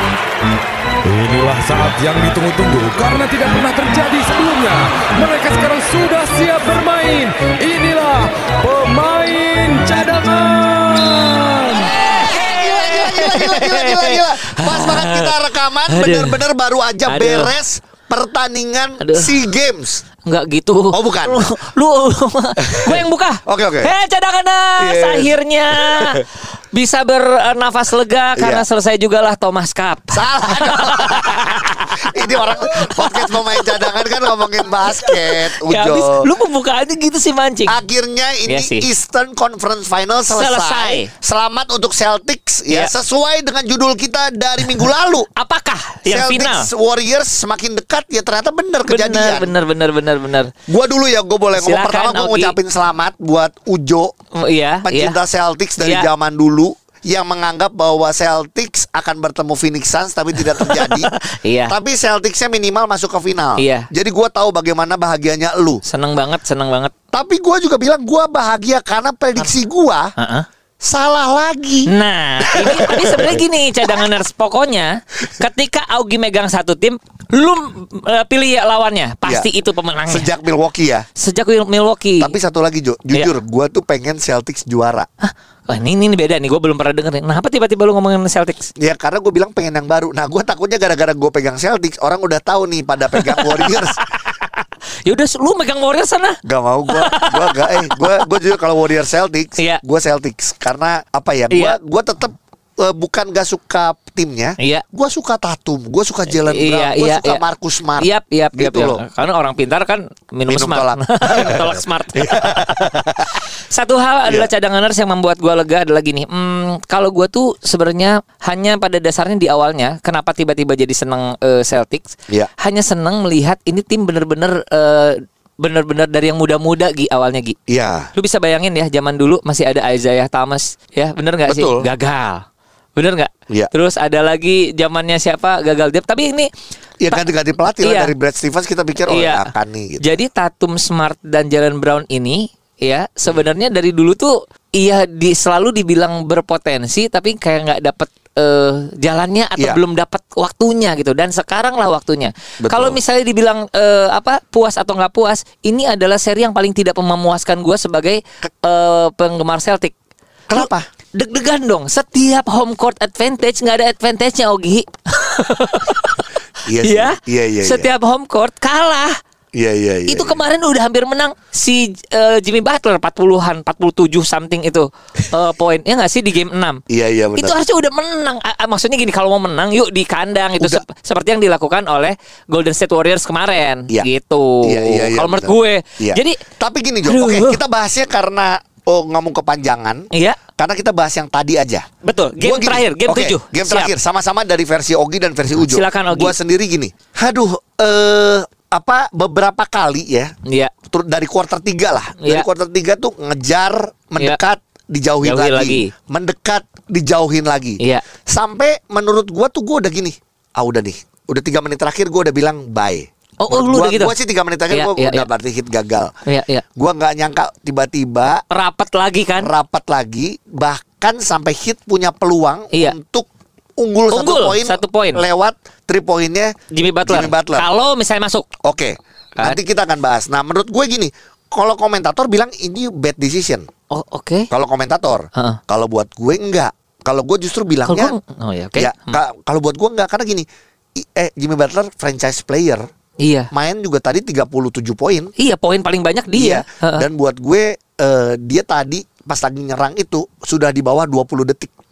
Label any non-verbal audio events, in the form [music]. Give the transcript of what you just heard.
Inilah saat yang ditunggu-tunggu karena tidak pernah terjadi sebelumnya. Mereka sekarang sudah siap bermain. Inilah pemain cadangan. Gila, gila, gila, gila, gila, gila, gila. Pas banget kita rekaman, Aduh. bener-bener baru aja Aduh. beres pertandingan Aduh. SEA Games. Enggak gitu. Oh, bukan. Lu, lu gue yang buka. Oke, oke. Hei cadanganas, Yes. [laughs] akhirnya bisa bernafas lega karena Iya. selesai juga lah Thomas Cup. [laughs] Salah dong. Ini orang podcast pemain cadangan kan ngomongin basket, Ya, habis Ujo. lu pembukaannya gitu sih mancing. Akhirnya Iya ini sih. Eastern Conference Final selesai. Selesai. Selamat untuk Celtics ya Iya. sesuai dengan judul kita dari minggu lalu. Apakah [laughs] yang final? Celtics Warriors semakin dekat ya ternyata bener kejadian. Bener, bener, bener, bener, bener. Gua dulu ya, gue boleh ngomong Silakan, pertama gue Ogi. ngucapin selamat buat Ujo, Oh, Iya, iya. pencinta Celtics dari Iya. zaman dulu yang menganggap bahwa Celtics akan bertemu Phoenix Suns tapi tidak terjadi. [laughs] Iya. Tapi Celticsnya minimal masuk ke final. Iya. Jadi gua tahu bagaimana bahagianya lu. Seneng banget, seneng banget. Tapi gua juga bilang gua bahagia karena prediksi gua Heeh. salah lagi. Nah, ini tadi sebenarnya gini cadanganers pokoknya ketika Augie megang satu tim, lu eh, pilih ya lawannya, pasti Iya. itu pemenangnya. Sejak Sejak Milwaukee ya. Sejak Wil- Milwaukee. Tapi satu lagi Jo, Iya. jujur gua tuh pengen Celtics juara. Hah? Wah, ini, ini beda nih, gue belum pernah denger nih. Kenapa tiba-tiba lu ngomongin Celtics? Ya karena gue bilang pengen yang baru. Nah gue takutnya gara-gara gue pegang Celtics orang udah tahu nih pada pegang [laughs] Warriors. Ya udah lu megang Warriors sana. Gak mau gua gua gak eh gua gua jujur kalau Warrior Celtics, Iya. gua Celtics karena apa ya? Gua Iya. gua tetap bukan gak suka timnya. Iya. Gua suka Tatum, gua suka Jalen Brown, gua suka Marcus Smart. Iya, iya, iya. Gitu loh. Karena orang pintar kan minum, Minum smart. tolak. Iya. Minum [laughs] tolak smart. [laughs] Satu hal adalah cadanganers yang membuat gua lega adalah gini. Hmm, kalau gua tuh sebenarnya hanya pada dasarnya di awalnya kenapa tiba-tiba jadi seneng eh, Celtics? Iya. Hanya seneng melihat ini tim bener-bener eh, bener-bener dari yang muda-muda Gi awalnya Gi. Iya. Lu bisa bayangin ya zaman dulu masih ada Isaiah Thomas ya bener nggak sih Betul. gagal bener nggak Iya. terus ada lagi zamannya siapa gagal Depp tapi ini Ya ta- ganti-ganti pelatih Iya. lah dari Brad Stevens kita pikir oh Iya. ya akan nih gitu. Jadi Tatum Smart dan Jalen Brown ini ya sebenarnya dari dulu tuh iya di, selalu dibilang berpotensi tapi kayak nggak dapet eh, jalannya atau Iya. belum dapat waktunya gitu dan sekarang lah waktunya. Betul. Kalau misalnya dibilang eh, apa puas atau nggak puas, ini adalah seri yang paling tidak memuaskan gue sebagai eh, penggemar Celtic. Kenapa? Lu Deg-degan dong. Setiap home court advantage nggak ada advantage-nya Ogi. Ya? Iya [laughs] sih. Iya, iya, iya. Setiap home court kalah Iya iya iya. itu iya. kemarin udah hampir menang si eh, Jimmy Butler 40-an 47 something itu [laughs] eh, poin ya nggak sih di game 6 Iya iya benar. itu harusnya udah menang A- a- maksudnya gini kalau mau menang yuk di kandang itu Udah. sep- seperti yang dilakukan oleh Golden State Warriors kemarin Iya. gitu Iya, iya, iya, kalau menurut benar. gue Iya. jadi tapi gini Jo, Aduh. oke kita bahasnya karena oh ngomong kepanjangan. Iya. Karena kita bahas yang tadi aja. Betul, game Gua gini, terakhir, game oke, 7. Game Siap. terakhir sama-sama dari versi Ogi dan versi Ujo. Silakan, Ogi. Gua sendiri gini. Aduh, eh apa beberapa kali ya? Iya. Ter- dari quarter 3 lah. Dari Iya. quarter 3 tuh ngejar, mendekat, Ya. dijauhin Jauhin lagi. lagi. Mendekat, dijauhin lagi. Iya. Sampai menurut gua tuh gua udah gini. Ah udah nih. Udah tiga menit terakhir gua udah bilang bye. Oh, oh, lu Gua- udah gitu? Gua sih tiga menit Iya, terakhir gua iya, udah iya. berarti hit gagal. Iya, iya. Gua nggak nyangka tiba-tiba rapat lagi kan rapat lagi bahkan sampai hit punya peluang Iya. untuk unggul, Unggul, satu poin satu poin. lewat three poinnya Jimmy Butler, Jimmy Butler. kalau Kan? misalnya masuk Oke, nanti kita akan bahas. Nah, menurut gue gini, kalau komentator bilang ini bad decision. oh oke Kalau komentator, Heeh. kalau buat gue enggak. Kalau gue justru Kalau bilangnya, gue- oh ya, oke. Hmm. ka- kalau buat gue enggak karena gini, i- eh Jimmy Butler franchise player, iya main juga tadi 37 poin. iya poin paling banyak dia Iya. Heeh. Dan buat gue eh, dia tadi pas lagi nyerang itu sudah di bawah 20 detik.